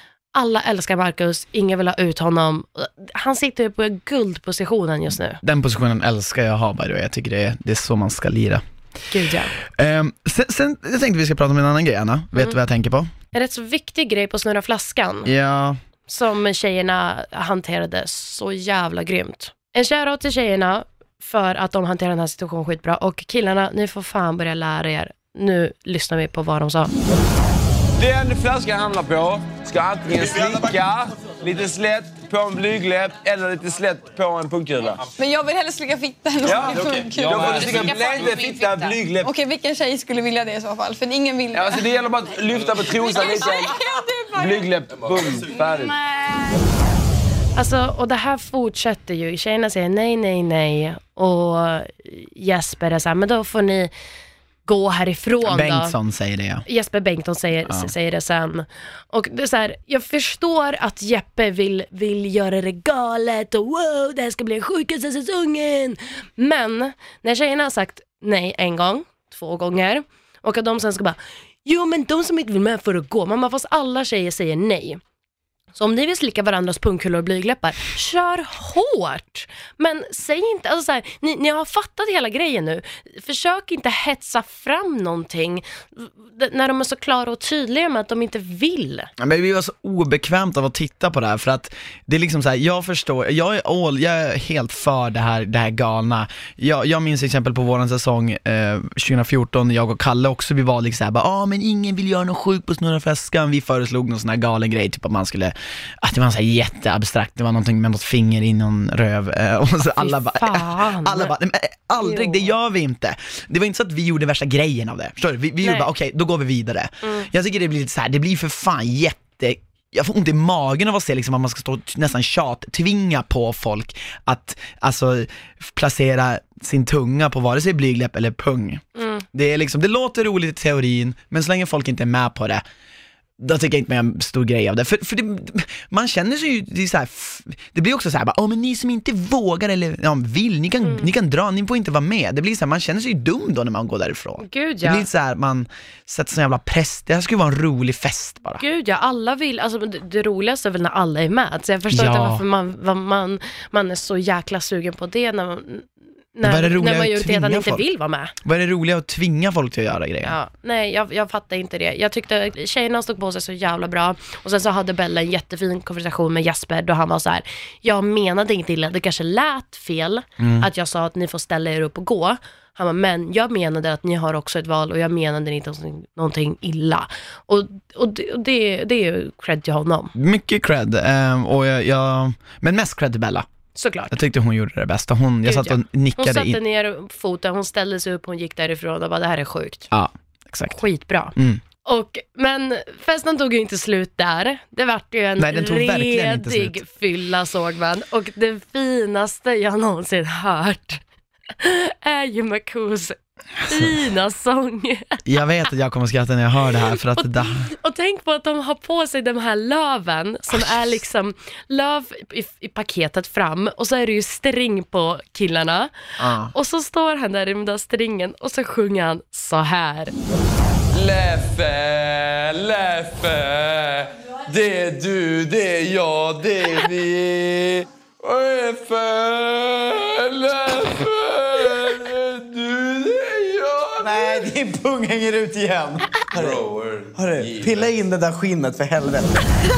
alla älskar Marcus, ingen vill ha ut honom. Han sitter ju på guldpositionen just nu. den positionen älskar jag att ha by the way, jag tycker det är, det är så man ska lira. Gud ja. Um, sen, sen jag tänkte vi ska prata om en annan grej Anna, vet Mm. du vad jag tänker på? En rätt så viktig grej på Snurra Flaskan. Ja, som tjejerna hanterade så jävla grymt. En shoutout till tjejerna för att de hanterar den här situationen skitbra och killarna, ni får fan börja lära er. Nu lyssnar vi på vad de sa. Den flaskan hamnar på ska antingen slicka lite slätt på en blygläpp eller lite slätt på en punktkula. Men jag vill hellre slicka fittan än Ja, pungkula. Då får du slicka lite fitta, blygläpp. Okej, vilken tjej skulle vilja det i så fall? För ingen vill det. Ja, Alltså det gäller bara att lyfta på trosan lite. Blygläpp, bum, färdigt. Alltså, och det här fortsätter ju. Tjejerna säger nej, nej, nej och Jesper är så här, men då får ni gå härifrån då. Bengtsson säger det ja. Jesper Bengtsson säger, säger det sen. Och det är så här, jag förstår att Jeppe vill, vill göra det galet och wow, det här ska bli den sjukaste säsongen. Men när tjejerna har sagt nej en gång, två gånger och att de sen ska bara, jo men de som inte vill med får att gå. Man bara, fast alla tjejer säger nej. Så om ni vill slicka varandras pungkulor och blygläppar, kör hårt! Men säg inte, alltså så här, ni, ni har fattat hela grejen nu. Försök inte hetsa fram någonting när de är så klara och tydliga med att de inte vill. Ja, Men vi var så obekvämt av att titta på det här för att det är liksom så här, jag förstår, jag är, all, jag är helt för det här, det här galna. Jag, jag minns till exempel på våran säsong eh, 2014, jag och Kalle också, vi var liksom såhär, ja ah, men ingen vill göra något sjukt på Snurra Fäskan, vi föreslog någon sån här galen grej, typ att man skulle, att det var så här jätteabstrakt, det var någonting med något finger i någon röv eh, och så alla bara, alla bara, "Nej, men, eh, aldrig, Jo. det gör vi inte. Det var inte så att vi gjorde värsta grejen av det, förstår du? Vi, vi gjorde bara, okej, då går vi vidare. Jag tycker det blir lite så här, det blir för fan jätte jag får ont i magen av att se liksom att man ska stå nästan tjat, tvinga på folk att alltså placera sin tunga på vare sig blygläpp eller pung. Det, är liksom, det låter roligt i teorin, men så länge folk inte är med på det, då tycker jag inte man en stor grej av det. För, för det, man känner sig ju, det, här, det blir också så här, bara, oh, men ni som inte vågar eller ja, vill, ni kan, Mm. ni kan dra, ni får inte vara med. Det blir så här, man känner sig ju dum då när man går därifrån. Gud Det ja. blir så här, man sätter sån jävla press, det här skulle vara en rolig fest bara. Gud ja, alla vill, alltså det, det roligaste är väl när alla är med. Så jag förstår Ja. inte varför man, vad man, man är så jäkla sugen på det när, man- när, det roliga när att majoriteten inte folk? vill vara med. Vad är det roliga att tvinga folk till att göra grejer? Ja, nej, jag, jag fattar inte det. Jag tyckte tjejerna stod på sig så jävla bra. Och sen så hade Bella en jättefin konversation med Jesper då han var så här. jag menade inte illa, det kanske lät fel Mm. att jag sa att ni får ställa er upp och gå. Han bara, men jag menade att ni har också ett val och jag menade inte någonting, någonting illa. Och, och, det, och det, det är ju cred till honom, Mycket cred, ehm, och jag, jag, men mest cred till Bella. Såklart. Jag tyckte hon gjorde det bästa. Hon, jag Gud, satt och Hon nickade satte in. ner foten, hon ställde sig upp, hon gick därifrån och bara, det här är sjukt. Ja, exakt. Skitbra. Mm. Och, men festen tog ju inte slut där. Det vart ju en Nej, redig fylla såg man. Och det finaste jag någonsin hört är ju Marcos fina sång. Jag vet att jag kommer skratta när jag hör det här för att det, Och tänk på att de har på sig de här löven som är liksom löv i, i paketet fram och så är det ju string på killarna. Ja. Och så står han där i den där stringen och så sjunger han så här. Leffe, Leffe. Det är du, det är jag, det är vi. Leffe, Leffe. Det är du, det är jag. Nej, din pung hänger ut igen. Hörru, Hörru, pilla in det där skinnet för helvete.